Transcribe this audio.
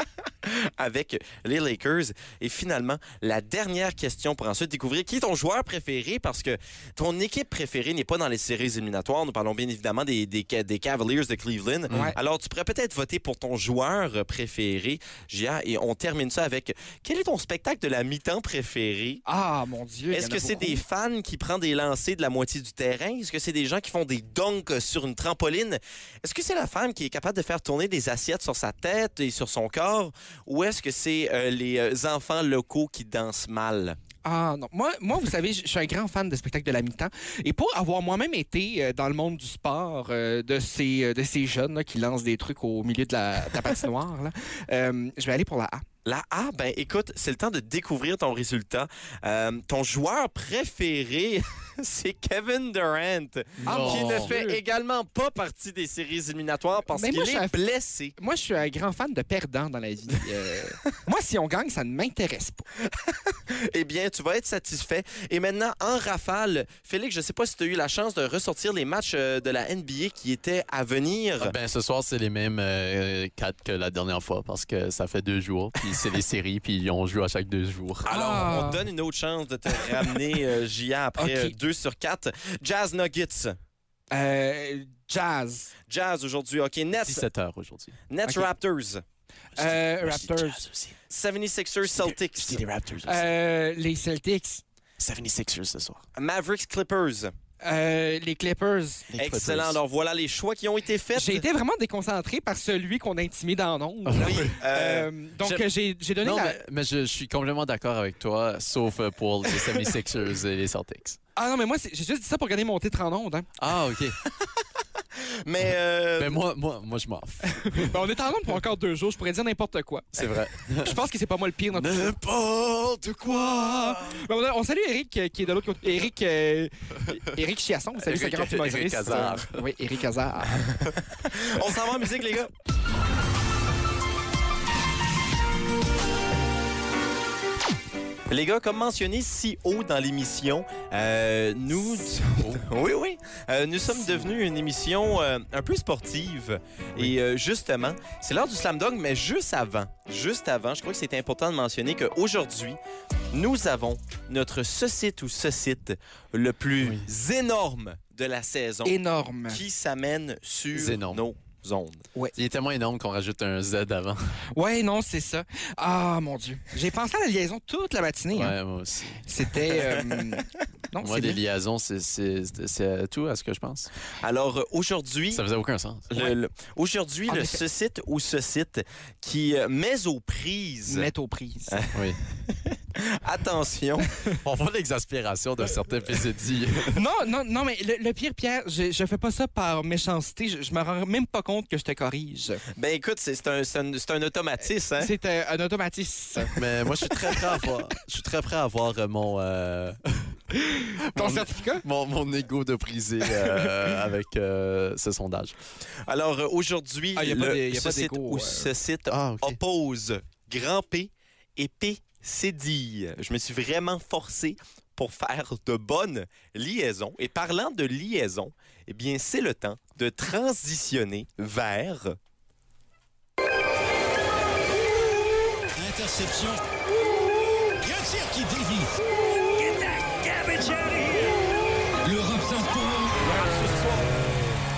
Avec les Lakers. Et finalement, la dernière question pour ensuite découvrir qui est ton joueur préféré parce que ton équipe préférée n'est pas dans les séries éliminatoires. Nous parlons bien évidemment des, des, Ca- des Cavaliers de Cleveland. Ouais. Alors, tu pourrais peut-être voter pour ton joueur préféré, Gia, et on termine ça avec quel est ton spectacle de la mi-temps préféré? Ah, mon Dieu. il y Est-ce en a que c'est beaucoup. des fans qui prennent des lancers de la moitié du terrain? Est-ce que c'est des gens qui font des dunks sur une trampoline? Est-ce que c'est la femme qui est capable de faire tourner des assiettes sur sa tête et sur son corps? Ou est-ce que c'est euh, les euh, enfants locaux qui dansent mal? Ah non. Moi, moi vous savez, je je suis un grand fan de spectacles de la mi-temps. Et pour avoir moi-même été euh, dans le monde du sport, euh, de, ces, euh, de ces jeunes là, qui lancent des trucs au milieu de la, de la patinoire, là, euh, je vais aller pour la A. La A, ben écoute, c'est le temps de découvrir ton résultat. Euh, ton joueur préféré, c'est Kevin Durant. Ah, Non. qui ne Mon fait Dieu. également pas partie des séries éliminatoires parce Mais qu'il moi, est je suis- blessé. Moi, je suis un grand fan de perdants dans la vie. Euh, moi, si on gagne, ça ne m'intéresse pas. Eh bien, tu vas être satisfait. Et maintenant, en rafale, Félix, je sais pas si tu as eu la chance de ressortir les matchs euh, de la NBA qui étaient à venir. Ah ben, ce soir, c'est les mêmes euh, quatre que la dernière fois parce que ça fait deux jours. Puis c'est les séries, puis on joue à chaque deux jours. Alors, Ah. on te donne une autre chance de te ramener euh, J.A. après Ok. 2 sur 4. Jazz Nuggets. Euh, jazz. Jazz aujourd'hui. OK, Ah, Nets, 17 heures aujourd'hui. Nets Ok. Raptors. Ah, Euh, Raptors. 76ers Celtics. Euh, les Celtics. Mavericks Clippers. Euh, les Clippers. Excellent. Alors voilà les choix qui ont été faits. J'ai été vraiment déconcentré par celui qu'on intimide en ondes. Oui, euh, Euh, donc, j'aime- euh, j'ai j'ai donné Ah. Non, la... mais, mais je, je suis complètement d'accord avec toi, sauf euh, pour les 76ers et les Celtics. Ah non, mais moi, c'est- j'ai juste dit ça pour gagner mon titre en ondes. hein. Ah, OK. Mais euh, Ben moi, moi, moi, je m'en fous. Ben, on est en nombre pour encore deux jours. Je pourrais dire n'importe quoi. C'est vrai. Je pense que c'est pas moi le pire. dans tout ça. N'importe quoi! Ben, on, a- on salue Eric euh, qui est de l'autre côté. Eric, euh, Eric Chiasson. Salut, Éric- sa grande Éric humoriste. Hazard. Ah, Euh, Oui, Eric Hazard. on s'en va en musique, les gars. Les gars, comme mentionné si haut dans l'émission, euh, nous... Oui, oui. Euh, nous sommes devenus une émission euh, un peu sportive. Et euh, justement, c'est l'heure du slam dunk, mais juste avant, juste avant, je crois que c'est important de mentionner qu'aujourd'hui, nous avons notre socite ou socite le plus énorme de la saison Énorme. qui s'amène sur C'est énorme. nos zones. Il est tellement énorme qu'on rajoute un Z avant. Ouais, non, c'est ça. Ah, mon Dieu. J'ai pensé à la liaison toute la matinée. hein. Ouais, moi aussi. C'était. euh, non, Moi, c'est les bien. liaisons, c'est- c'est c'est tout à ce que je pense. Alors euh, aujourd'hui, Ça faisait aucun sens. le- le- aujourd'hui En le effet. ce site ou ce site qui euh, met aux prises, Mettre aux prises. Oui. attention, On voit l'exaspération de certains PCD. non, non, non, mais le, le pire, Pierre, je, je fais pas ça par méchanceté. Je, je me rends même pas compte que je te corrige. Hein? ben écoute, c'est c'est un, c'est un- c'est un automatisme. hein? C'est euh, un automatisme. Mais moi, je suis très prêt à voir. Je suis très prêt à voir euh, mon, euh, Ton Mon- certificat? mon, mon ego de brisé euh, avec euh, ce sondage. Alors euh, aujourd'hui, Ah, y a pas des- le y a ce pas site d'écho, ou euh. ce site Ah, OK. oppose grand P et P c'est dit. Je me suis vraiment forcé pour faire de bonnes liaisons. Et parlant de liaison, eh bien c'est le temps de transitionner vers Interception. Bien sûr qui dévie. Get that garbage out of here. L'Europe sans pour